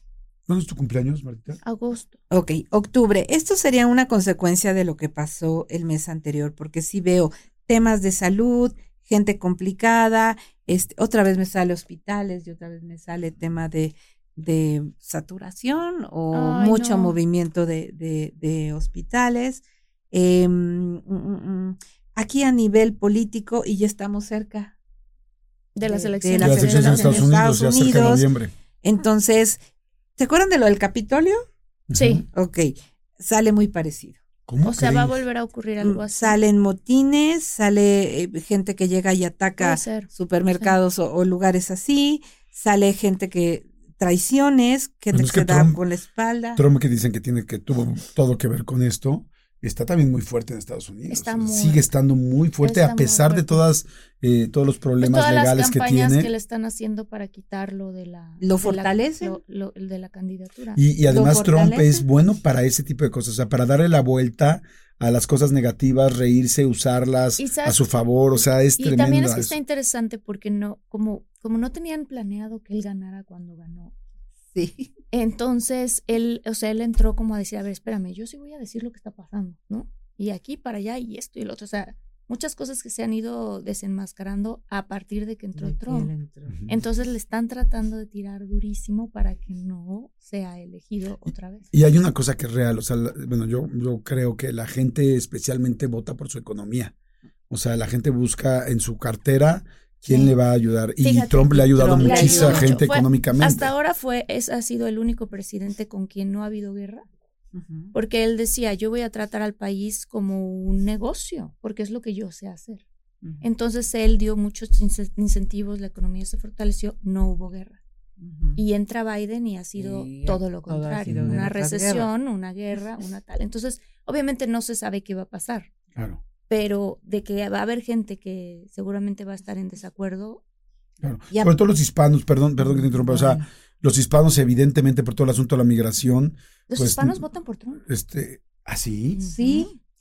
¿Cuándo es tu cumpleaños, Martita? Agosto. Ok, octubre. Esto sería una consecuencia de lo que pasó el mes anterior, porque sí veo temas de salud, gente complicada, este, otra vez me sale hospitales y otra vez me sale tema de, de saturación o Ay, mucho no. movimiento de, de, de hospitales. Eh, mm, mm, mm. aquí a nivel político, y ya estamos cerca De las De- de elecciones. De las las elecciones en Estados Unidos, Estados ya cerca de Unidos. noviembre. Entonces, ¿se acuerdan de lo del Capitolio? Sí. Ok, sale muy parecido. ¿Cómo O sea, va a volver a ocurrir algo así. Mm, Salen motines, sale eh, gente que llega y ataca supermercados o, o lugares así, sale gente que traiciones, gente Bueno, que es que se da Trump- con la espalda. Trump que dicen que tiene que tuvo todo que ver con esto, está también muy fuerte en Estados Unidos. Está muy- Sigue estando muy fuerte a pesar de todas eh, todos los Pues problemas todas legales las que campañas tiene. que, le están haciendo para quitarlo de la ¿Lo de la- lo- lo- el de la candidatura. Y, y además Trump fortalece. es bueno para ese tipo de cosas, o sea, para darle la vuelta a las cosas negativas, reírse, usarlas Y a su favor, o sea, es y tremendo. también es que eso. está interesante porque no, como, como no tenían planeado que él ganara cuando ganó. Sí. Entonces él, o sea, él entró como a decir, a ver, espérame, yo sí voy a decir lo que está pasando, ¿no? Y aquí para allá y esto y el otro. O sea, muchas cosas que se han ido desenmascarando a partir de que entró De Trump. entró. Entonces le están tratando de tirar durísimo para que no sea elegido otra vez. Y hay una cosa que es real, o sea, la- bueno, yo, yo creo que la gente especialmente vota por su economía. O sea, la gente busca en su cartera quién Sí. le va a ayudar. Y Fíjate, Trump le ha ayudado Trump muchísima ayudó gente. Fue- económicamente. Hasta ahora fue, es, ha sido el único presidente con quien no ha habido guerra, porque él decía, yo voy a tratar al país como un negocio, porque es lo que yo sé hacer. Entonces él dio muchos ince- incentivos, la economía se fortaleció, no hubo guerra. Y entra Biden y ha sido Y todo lo contrario, una guerra recesión, una guerra, una tal. Entonces, obviamente no se sabe qué va a pasar, Claro, pero de que va a haber gente que seguramente va a estar en desacuerdo, claro. Y a- Sobre todo los hispanos, perdón, perdón que te interrumpa, o sea, los hispanos evidentemente por todo el asunto de la migración, los Pues, hispanos votan por Trump. este, ¿así? Sí, Ujú.